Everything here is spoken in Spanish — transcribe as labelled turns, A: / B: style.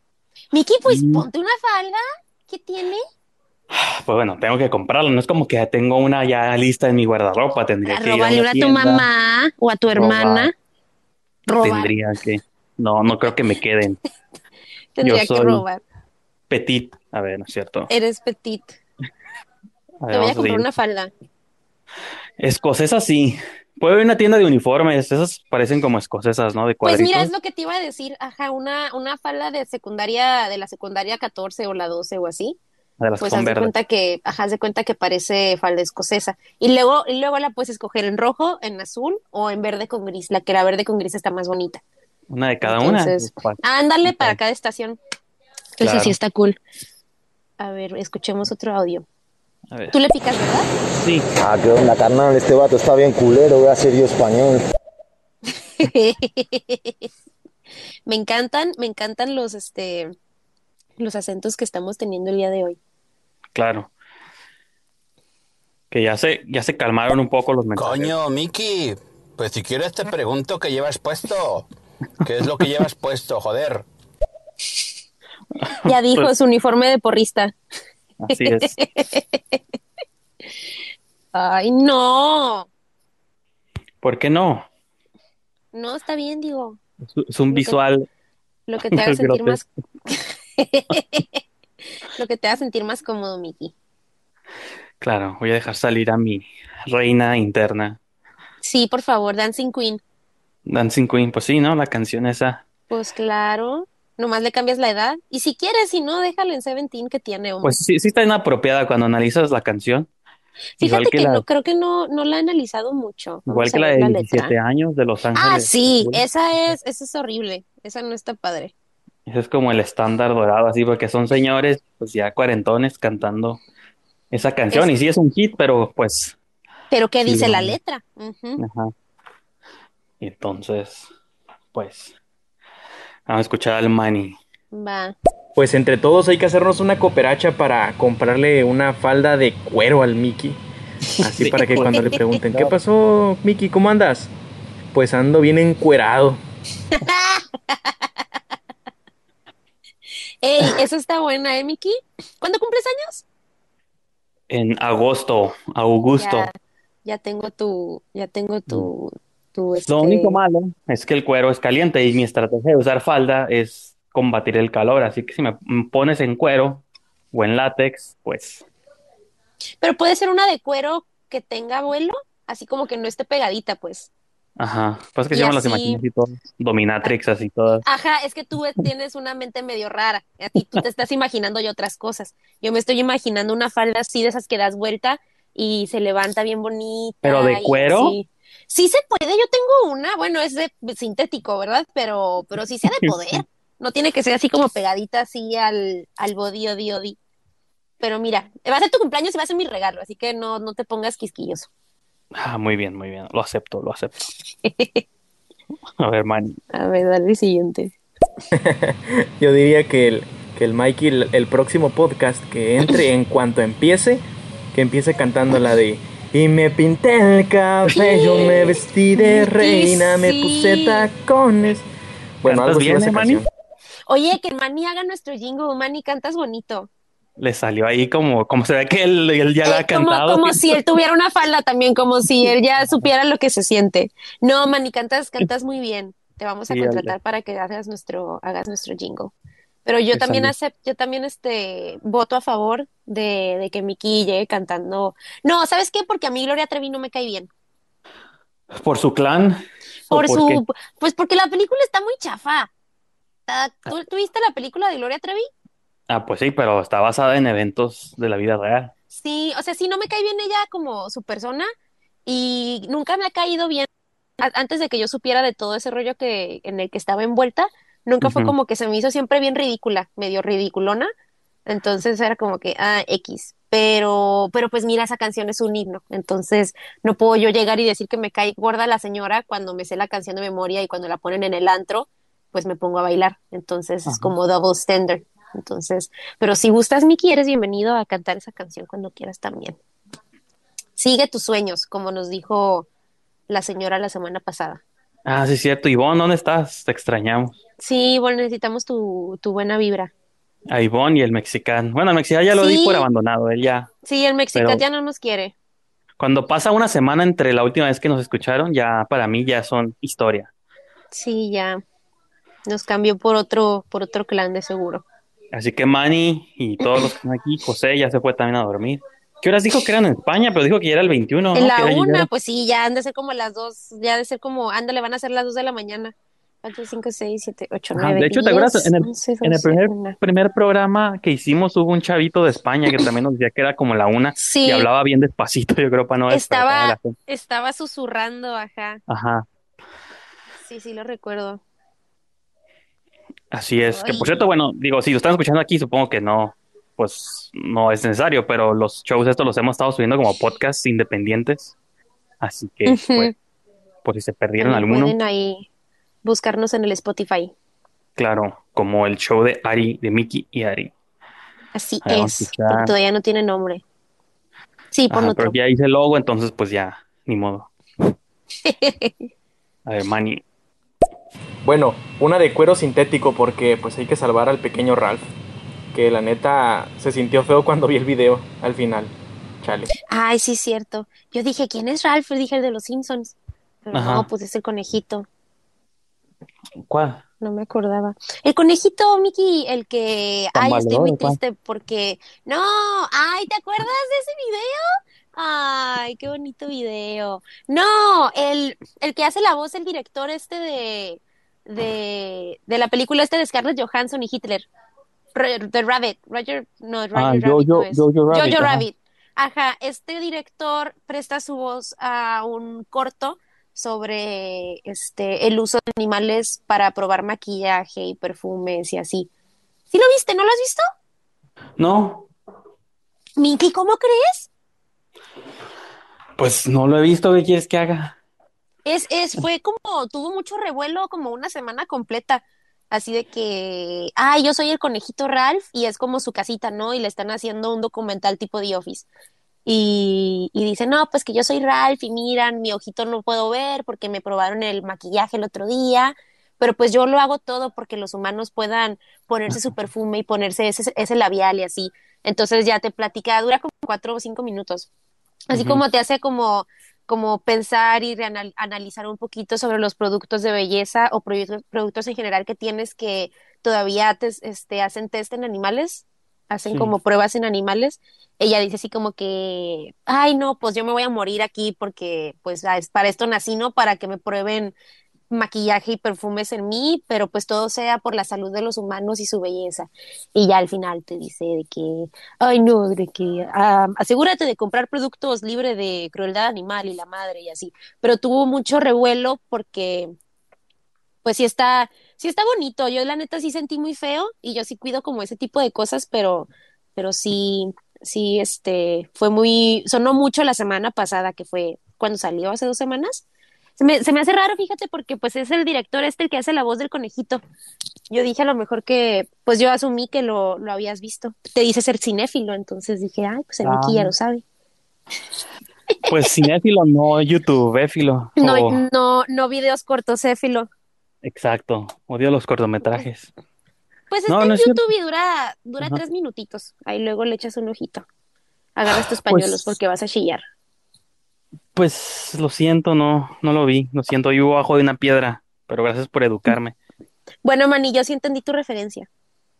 A: Miki, pues ponte una falda. ¿Qué tiene?
B: Pues bueno, tengo que comprarlo. No es como que tengo una ya lista en mi guardarropa. Tendría que ir a
A: una a tu mamá o a tu hermana.
B: Tendría que. No, no creo que me queden.
A: Tendría que robar.
B: Petit. A ver, ¿no es cierto?
A: Eres petit. Te voy a comprar una falda.
B: Escocesa sí. Puede haber una tienda de uniformes, esas parecen como escocesas, ¿no? De
A: Pues mira, es lo que te iba a decir, ajá, una, una falda de secundaria, de la secundaria 14 o la 12 o así.
B: De las
A: pues haz de cuenta que, ajá, haz de cuenta que parece falda escocesa. Y luego, y luego la puedes escoger en rojo, en azul o en verde con gris. La que era verde con gris está más bonita.
B: Una de cada una.
A: Ándale para cada estación. Entonces sí está cool. A ver, escuchemos otro audio. Tú le picas, ¿verdad?
B: Sí.
C: Ah, qué onda, carnal, este vato está bien culero, voy a ser yo español.
A: me encantan, me encantan los, este, los acentos que estamos teniendo el día de hoy.
B: Claro. Que ya se, ya se calmaron un poco los mensajes.
D: Coño, Miki, pues si quieres te pregunto qué llevas puesto. ¿Qué es lo que llevas puesto, joder?
A: Ya dijo pues su uniforme de porrista.
B: Así es.
A: Ay, no.
B: ¿Por qué no?
A: No, está bien, digo.
B: Es un visual.
A: lo que te haga sentir más. lo que te haga sentir más cómodo, Miki.
B: Claro, voy a dejar salir a mi reina interna.
A: Sí, por favor, Dancing Queen.
B: Dancing Queen, pues sí, ¿no? La canción esa.
A: Pues claro nomás le cambias la edad. Y si quieres, si no, déjalo en Seventeen que tiene.
B: Pues sí, sí está inapropiada cuando analizas la canción.
A: Fíjate que, no, creo que no, no la he analizado mucho.
B: igual que la de 17 años de Los Ángeles.
A: Ah, sí, esa es, esa es horrible. Esa no está padre.
B: Ese es como el estándar dorado, así, porque son señores, pues ya cuarentones cantando esa canción. Y sí es un hit, pero pues.
A: Pero ¿qué dice la letra? Ajá.
B: Entonces, pues, Vamos a escuchar al Manny.
A: Va.
E: Pues entre todos hay que hacernos una cooperacha para comprarle una falda de cuero al Mickey. Así para que cuando le pregunten, ¿qué pasó, Mickey? ¿Cómo andas? Pues ando bien encuerado.
A: Ey, eso está buena, ¿eh, Mickey? ¿Cuándo cumples años?
B: En agosto, Augusto.
A: Ya, tengo tu, ya tengo tu,
B: lo
A: este
B: único malo es que el cuero es caliente y mi estrategia de usar falda es combatir el calor, así que si me pones en cuero o en látex, pues...
A: Pero puede ser una de cuero que tenga vuelo, así como que no esté pegadita, pues.
B: Ajá, pues que se llaman las imágenes y todo, dominatrix así todas.
A: Ajá, es que tú tienes una mente medio rara, y tú te estás imaginando yo otras cosas. Yo me estoy imaginando una falda así de esas que das vuelta y se levanta bien bonita.
B: ¿Pero de cuero?
A: Sí se puede, yo tengo una, bueno, es de sintético, ¿verdad? Pero, pero sí se ha de poder. No tiene que ser así como pegadita así al, al body, odi, odi. Pero mira, va a ser tu cumpleaños y va a ser mi regalo, así que no, no te pongas quisquilloso.
B: Ah, muy bien, muy bien. Lo acepto, lo acepto. a ver, Manny.
A: A ver, dale el siguiente.
E: Yo diría que el, que el Mikey, el próximo podcast que entre en cuanto empiece, que empiece cantando la de y me pinté el cabello, me vestí de reina, me puse tacones.
B: Bueno, algo bien, ¿eh, Manny?
A: Oye, que Manny haga nuestro jingo, Manny, cantas bonito.
B: Le salió ahí como, como se ve que él, ya la ha eh, cantado.
A: Como, si él tuviera una falda también, como si él ya supiera lo que se siente. No, Manny, cantas, cantas muy bien. Te vamos a contratar para que hagas nuestro, hagas nuestro jingo. Pero yo también acepto, yo también este voto a favor de, de que Miki llegue cantando. No, ¿sabes qué? Porque a mí Gloria Trevi no me cae bien.
B: ¿Por su clan?
A: Por, su pues porque la película está muy chafa. ¿Tú, ¿Tú, viste la película de Gloria Trevi?
B: Ah, pues sí, pero está basada en eventos de la vida real.
A: Sí, o sea, sí, no me cae bien ella como su persona y nunca me ha caído bien antes de que yo supiera de todo ese rollo que en el que estaba envuelta Nunca fue como que se me hizo siempre bien ridícula, medio ridiculona. Entonces era como que, ah, X. Pero, pero pues mira, esa canción es un himno. Entonces no puedo yo llegar y decir que me cae gorda la señora cuando me sé la canción de memoria y cuando la ponen en el antro, pues me pongo a bailar. Entonces es como double standard. Entonces, pero si gustas, Miki, eres bienvenido a cantar esa canción cuando quieras también. Sigue tus sueños, como nos dijo la señora la semana pasada.
B: Ah, sí, es cierto. Ivonne, ¿dónde estás? Te extrañamos.
A: Sí, bueno, necesitamos tu, tu buena vibra.
B: A Ivonne y el mexicano. Bueno, el mexicano ya lo di por abandonado, él ya.
A: Sí, el mexicano ya no nos quiere.
B: Cuando pasa una semana entre la última vez que nos escucharon, ya para mí ya son historia.
A: Sí, ya. Nos cambió por otro, por otro clan de seguro.
B: Así que Manny y todos los que están aquí, José ya se fue también a dormir. ¿Qué horas dijo que eran en España? Pero dijo que ya era el 21, ¿no?
A: En la
B: Que era
A: una, pues sí, ya han de ser como las dos, ya han de ser como, ándale, van a ser las dos de la mañana. 4, 5, 6, 7, 8,
B: Ajá,
A: 9,
B: de hecho, ¿te acuerdas? En el, en el primer, programa que hicimos hubo un chavito de España que también nos decía que era como la una
A: Sí,
B: y hablaba bien despacito, yo creo, para no despertar a la
A: estaba,
B: gente.
A: estaba susurrando, ajá.
B: Ajá,
A: Sí, sí, lo recuerdo.
B: así es. Que por cierto, bueno, digo, si lo están escuchando aquí, supongo que no, pues no es necesario, pero los shows estos los hemos estado subiendo como podcasts independientes. Así que, pues, por si se perdieron
A: También
B: alguno,
A: pueden ahí buscarnos en el Spotify.
B: claro, como el show de Ari, de Mickey y Ari.
A: Así
B: Ahí
A: es, porque todavía no tiene nombre. Sí,
B: Ajá,
A: otro.
B: pero ya hice el logo, entonces pues ya, ni modo. A ver, Manny.
E: Bueno, una de cuero sintético porque pues hay que salvar al pequeño Ralph. Que la neta se sintió feo cuando vi el video al final. Chale.
A: Ay, sí, cierto. Yo dije, ¿quién es Ralph? Yo dije el de los Simpsons. Pero
B: Ajá.
A: no, pues es el conejito.
B: ¿Cuál?
A: No me acordaba. El conejito, Mickey, el que,
B: ¿Tan
A: ay, estoy muy
B: cuál?
A: triste porque, no, ay, ¿te acuerdas de ese video? Ay, qué bonito video. No, el, el que hace la voz, el director este de, de, de la película este de Scarlett Johansson y Hitler. The Rabbit, Roger, no, Roger
B: Ah,
A: Rabbit
B: Jojo-
A: no es.
B: Jojo Rabbit,
A: Jojo
B: ajá.
A: Rabbit. Ajá, este director presta su voz a un corto sobre este el uso de animales para probar maquillaje y perfumes y así. ¿Sí lo viste? ¿No lo has visto?
B: No,
A: Minky, ¿cómo crees?
B: pues no lo he visto. ¿Qué quieres que haga?
A: Es, es, fue como, tuvo mucho revuelo como una semana completa. Así de que, ay, yo soy el conejito Ralph y es como su casita, ¿no? Y le están haciendo un documental tipo The Office. Y, y dice, no, pues que yo soy Ralph y miran, mi ojito no puedo ver porque me probaron el maquillaje el otro día, pero pues yo lo hago todo porque los humanos puedan ponerse su perfume y ponerse ese, ese labial y así. Entonces ya te platica, dura como cuatro o cinco minutos. Así como te hace como, como pensar y analizar un poquito sobre los productos de belleza o produ- productos en general que tienes que todavía te, este, hacen test en animales, hacen
B: Sí.
A: como pruebas en animales. Ella dice así como que, ay, no, pues yo me voy a morir aquí porque pues es para esto nací, ¿no? Para que me prueben maquillaje y perfumes en mí, pero pues todo sea por la salud de los humanos y su belleza. Y ya al final te dice de que, ay no, de que ah, asegúrate de comprar productos libres de crueldad animal y la madre y así. Pero tuvo mucho revuelo porque, pues sí está, sí está bonito. Yo la neta sí sentí muy feo y yo sí cuido como ese tipo de cosas, pero, pero sí, sí, este, fue muy, sonó mucho la semana pasada que fue cuando salió hace dos semanas. Se me, se me hace raro, fíjate, porque pues es el director este el que hace la voz del conejito. Yo dije a lo mejor que, pues yo asumí que lo, lo habías visto. Te dice ser cinéfilo, entonces dije, ay, pues el
B: Ah.
A: Mickey ya lo sabe.
B: Pues cinéfilo, no youtubeéfilo.
A: No,
B: O-
A: no, no videos cortos, éfilo.
B: Exacto, odio los cortometrajes.
A: Pues está
B: No,
A: en
B: no es.
A: YouTube y dura, dura
B: Ajá.
A: tres minutitos. Ahí luego le echas un ojito. Agarras tus
B: Pues-
A: pañuelos porque vas a chillar.
B: Pues lo siento, no, no lo vi. Lo siento, yo vivo bajo de una piedra, pero gracias por educarme.
A: Bueno, Manny, yo sí entendí tu referencia.